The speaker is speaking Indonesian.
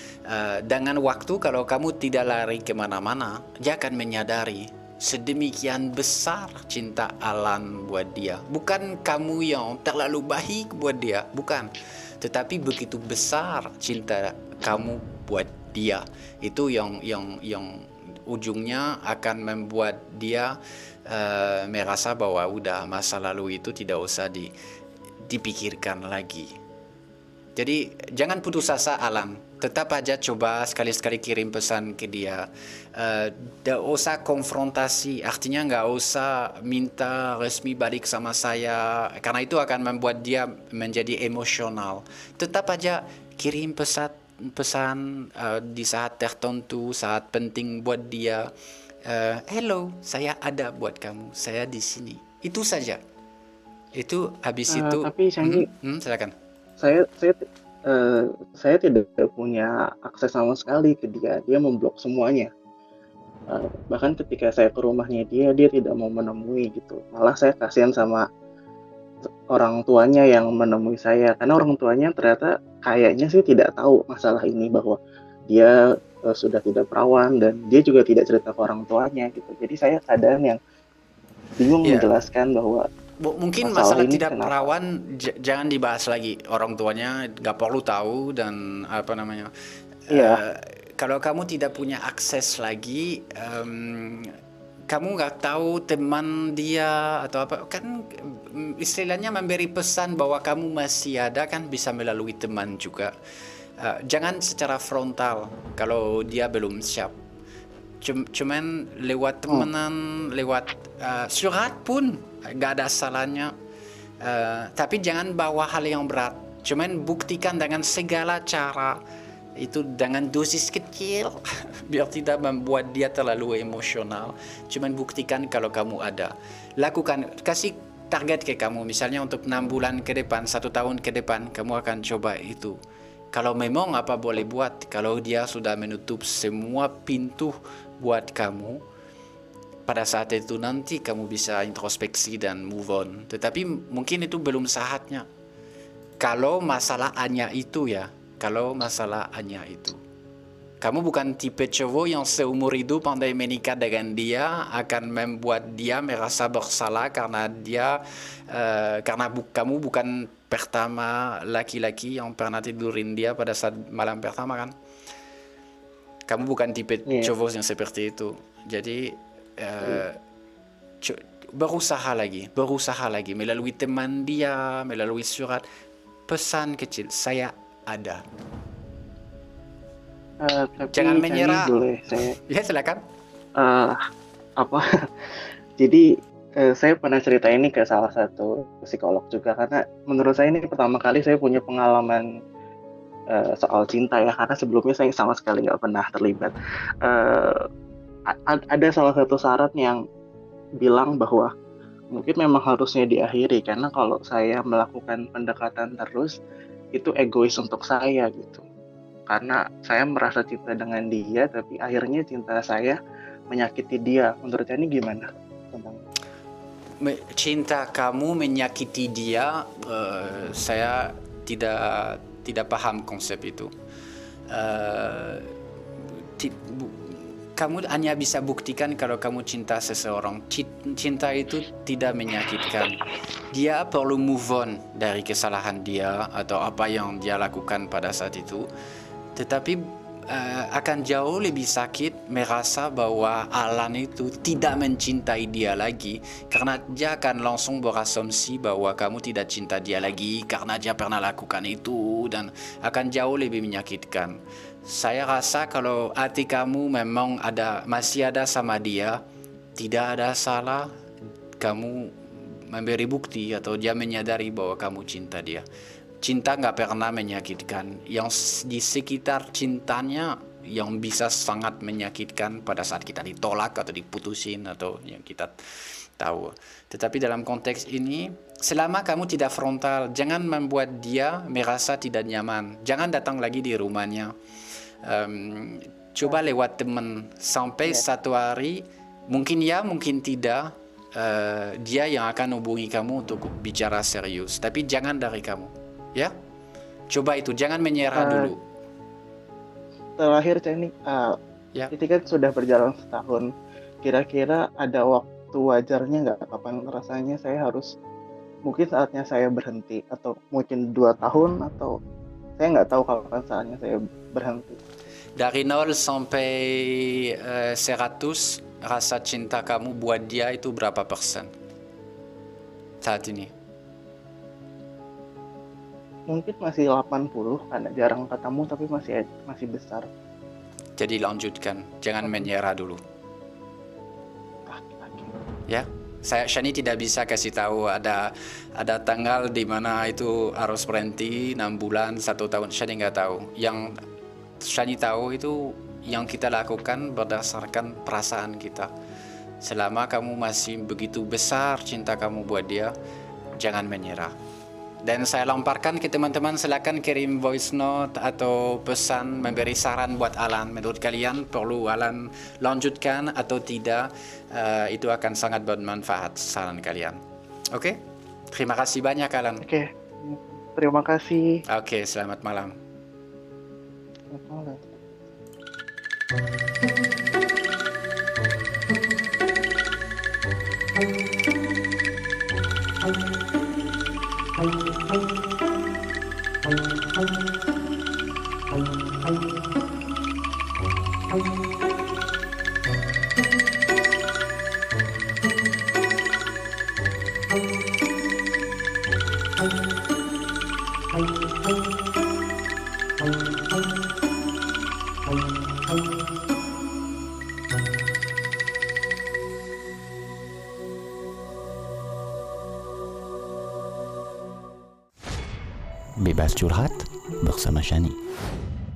eh, dengan waktu kalau kamu tidak lari ke mana-mana, dia akan menyadari sedemikian besar cinta Alan buat dia. Bukan kamu yang terlalu baik buat dia, bukan. Tetapi begitu besar cinta kamu buat dia. Itu yang yang yang ujungnya akan membuat dia eh, merasa bahwa udah masa lalu itu tidak usah di, dipikirkan lagi. Jadi jangan putus asa Alan, tetap aja coba sekali-sekali kirim pesan ke dia. Eh, Tidak usah konfrontasi, artinya nggak usah minta resmi balik sama saya, karena itu akan membuat dia menjadi emosional. Tetap aja kirim pesan pesan eh, di saat tertentu, saat penting buat dia. Eh, Hello, saya ada buat kamu, saya di sini. Itu saja. Itu habis Eh, itu. tapi Sandy, Hmm, hmm, silakan. saya saya eh, saya tidak punya akses sama sekali ke dia. Dia memblok semuanya. Eh, bahkan ketika saya ke rumahnya dia, dia tidak mau menemui gitu. Malah saya kasihan sama orang tuanya yang menemui saya karena orang tuanya ternyata kayaknya sih tidak tahu masalah ini bahwa dia eh, sudah tidak perawan dan dia juga tidak cerita ke orang tuanya gitu. Jadi saya kadang yang bingung Iya. menjelaskan bahwa Mungkin Masalah masalah ini tidak kenapa? perawan jangan dibahas lagi orang tuanya nggak perlu tahu dan apa namanya Iya. eh, kalau kamu tidak punya akses lagi em, kamu nggak tahu teman dia atau apa kan mm, istilahnya memberi pesan bahwa kamu masih ada kan bisa melalui teman juga Eh, jangan secara frontal kalau dia belum siap Cum- cuman lewat temenan, lewat uh, surat pun nggak ada salahnya. Uh, tapi jangan bawa hal yang berat. Cuman buktikan dengan segala cara itu dengan dosis kecil biar tidak membuat dia terlalu emosional. Cuman buktikan kalau kamu ada. Lakukan kasih target ke kamu misalnya untuk enam bulan ke depan satu tahun ke depan kamu akan coba itu kalau memang apa boleh buat kalau dia sudah menutup semua pintu buat kamu pada saat itu nanti kamu bisa introspeksi dan move on tetapi mungkin itu belum saatnya kalau masalah hanya itu ya kalau masalah hanya itu. Kamu bukan tipe cowok yang seumur hidup pandai menikah dengan dia akan membuat dia merasa bersalah karena dia uh, karena bu kamu bukan pertama laki-laki yang pernah tidurin dia pada saat malam pertama kan? Kamu bukan tipe yeah. cowok yang seperti itu. Jadi uh, berusaha lagi berusaha lagi melalui teman dia melalui surat pesan kecil. Saya ada Uh, tapi Jangan menyerah. Boleh saya. Ya silakan. Uh, apa? Jadi uh, saya pernah cerita ini ke salah satu psikolog juga karena menurut saya ini pertama kali saya punya pengalaman uh, soal cinta ya karena sebelumnya saya sama sekali nggak pernah terlibat. Uh, ada salah satu syarat yang bilang bahwa mungkin memang harusnya diakhiri karena kalau saya melakukan pendekatan terus itu egois untuk saya gitu. Karena saya merasa cinta dengan dia tapi akhirnya cinta saya menyakiti dia. Menurut ini gimana? Tentang cinta kamu menyakiti dia uh, saya tidak tidak paham konsep itu. Uh, kamu hanya bisa buktikan kalau kamu cinta seseorang. Cinta itu tidak menyakitkan. Dia perlu move on dari kesalahan dia atau apa yang dia lakukan pada saat itu tetapi uh, akan jauh lebih sakit merasa bahwa Alan itu tidak mencintai dia lagi karena dia akan langsung berasumsi bahwa kamu tidak cinta dia lagi karena dia pernah lakukan itu dan akan jauh lebih menyakitkan. Saya rasa kalau hati kamu memang ada masih ada sama dia, tidak ada salah kamu memberi bukti atau dia menyadari bahwa kamu cinta dia cinta nggak pernah menyakitkan. Yang di sekitar cintanya yang bisa sangat menyakitkan pada saat kita ditolak atau diputusin atau yang kita tahu. Tetapi dalam konteks ini, selama kamu tidak frontal, jangan membuat dia merasa tidak nyaman. Jangan datang lagi di rumahnya. Um, coba lewat teman sampai yeah. satu hari, mungkin ya, mungkin tidak. Uh, dia yang akan hubungi kamu untuk bicara serius, tapi jangan dari kamu Ya, coba itu jangan menyerah uh, dulu. Terakhir Ceni, uh, ya. ini kan sudah berjalan setahun. Kira-kira ada waktu wajarnya nggak? Kapan rasanya saya harus mungkin saatnya saya berhenti atau mungkin dua tahun atau saya nggak tahu kapan saatnya saya berhenti. Dari nol sampai uh, 100 rasa cinta kamu buat dia itu berapa persen saat ini? mungkin masih 80 karena jarang ketemu tapi masih masih besar. Jadi lanjutkan, jangan menyerah dulu. Ya, saya Shani tidak bisa kasih tahu ada ada tanggal di mana itu harus berhenti 6 bulan satu tahun. Shani nggak tahu. Yang Shani tahu itu yang kita lakukan berdasarkan perasaan kita. Selama kamu masih begitu besar cinta kamu buat dia, jangan menyerah. Dan saya lemparkan ke teman-teman silakan kirim voice note atau pesan memberi saran buat Alan. Menurut kalian perlu Alan lanjutkan atau tidak? Uh, itu akan sangat bermanfaat saran kalian. Oke? Okay? Terima kasih banyak Alan. Oke. Okay. Terima kasih. Oke, okay, selamat malam. Selamat Bebas curhat bersama Shani.